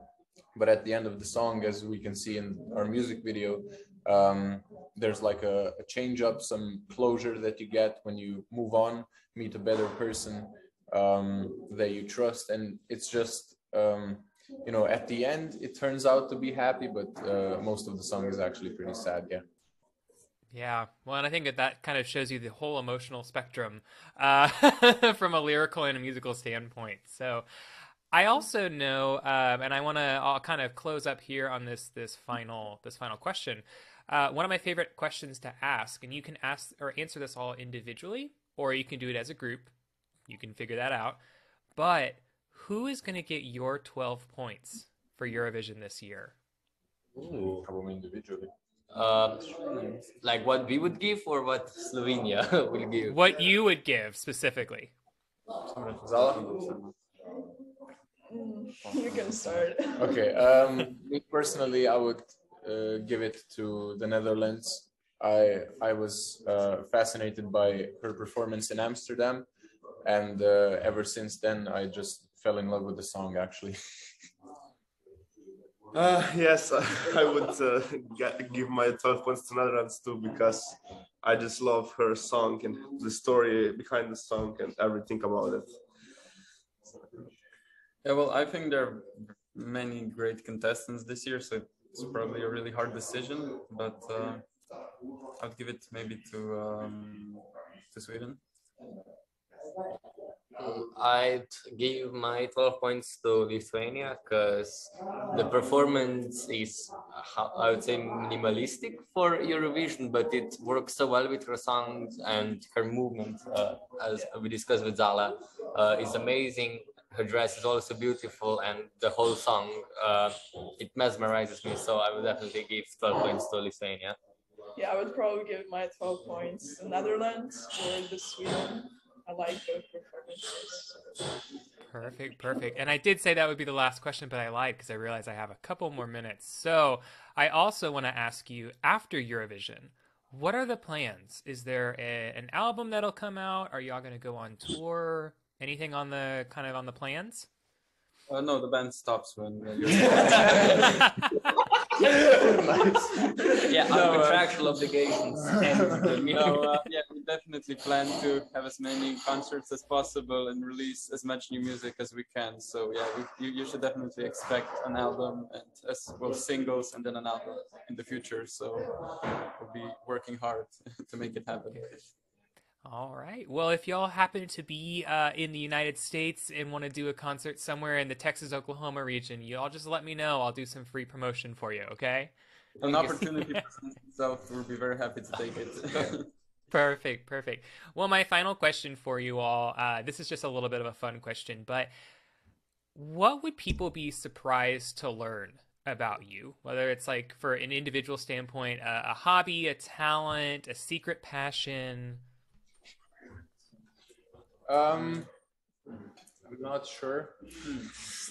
but at the end of the song, as we can see in our music video, um, there's like a, a change up, some closure that you get when you move on, meet a better person um, that you trust, and it's just um, you know at the end it turns out to be happy, but uh, most of the song is actually pretty sad. Yeah. Yeah, well, and I think that that kind of shows you the whole emotional spectrum uh, from a lyrical and a musical standpoint. So, I also know, um, and I want to, kind of close up here on this this final this final question. Uh, one of my favorite questions to ask, and you can ask or answer this all individually, or you can do it as a group. You can figure that out. But who is going to get your 12 points for Eurovision this year? Ooh, probably individually. Uh, like what we would give or what Slovenia will give? What you would give specifically. You can start. Okay. Um, me personally, I would uh, give it to the Netherlands. I I was uh, fascinated by her performance in Amsterdam, and uh, ever since then i just fell in love with the song actually uh, yes i would uh, get, give my 12 points to netherlands too because i just love her song and the story behind the song and everything about it yeah well i think there are many great contestants this year so it's probably a really hard decision, but uh, I'd give it maybe to um, to Sweden. I'd give my 12 points to Lithuania because the performance is, I would say, minimalistic for Eurovision, but it works so well with her songs and her movement, uh, as we discussed with Zala, uh, is amazing. Her dress is also beautiful, and the whole song, uh, it mesmerizes me. So I would definitely give 12 points to Lithuania. Yeah, I would probably give my 12 points to Netherlands or the Sweden. I like both performances. Perfect, perfect. And I did say that would be the last question, but I lied because I realized I have a couple more minutes. So I also want to ask you after Eurovision, what are the plans? Is there a, an album that'll come out? Are y'all going to go on tour? Anything on the kind of on the plans? Uh, no, the band stops when. Uh, you're- Yeah, No, our uh, contractual obligations. end. no, uh, yeah, we definitely plan to have as many concerts as possible and release as much new music as we can. So yeah, we, you, you should definitely expect an album and as well singles and then an album in the future. So we'll be working hard to make it happen. All right. Well, if y'all happen to be uh, in the United States and want to do a concert somewhere in the Texas Oklahoma region, y'all just let me know. I'll do some free promotion for you, okay? An opportunity presents itself. We'll be very happy to take it. Perfect, perfect. Well, my final question for you all uh, this is just a little bit of a fun question, but what would people be surprised to learn about you? Whether it's like for an individual standpoint, a, a hobby, a talent, a secret passion. Um, I'm not sure.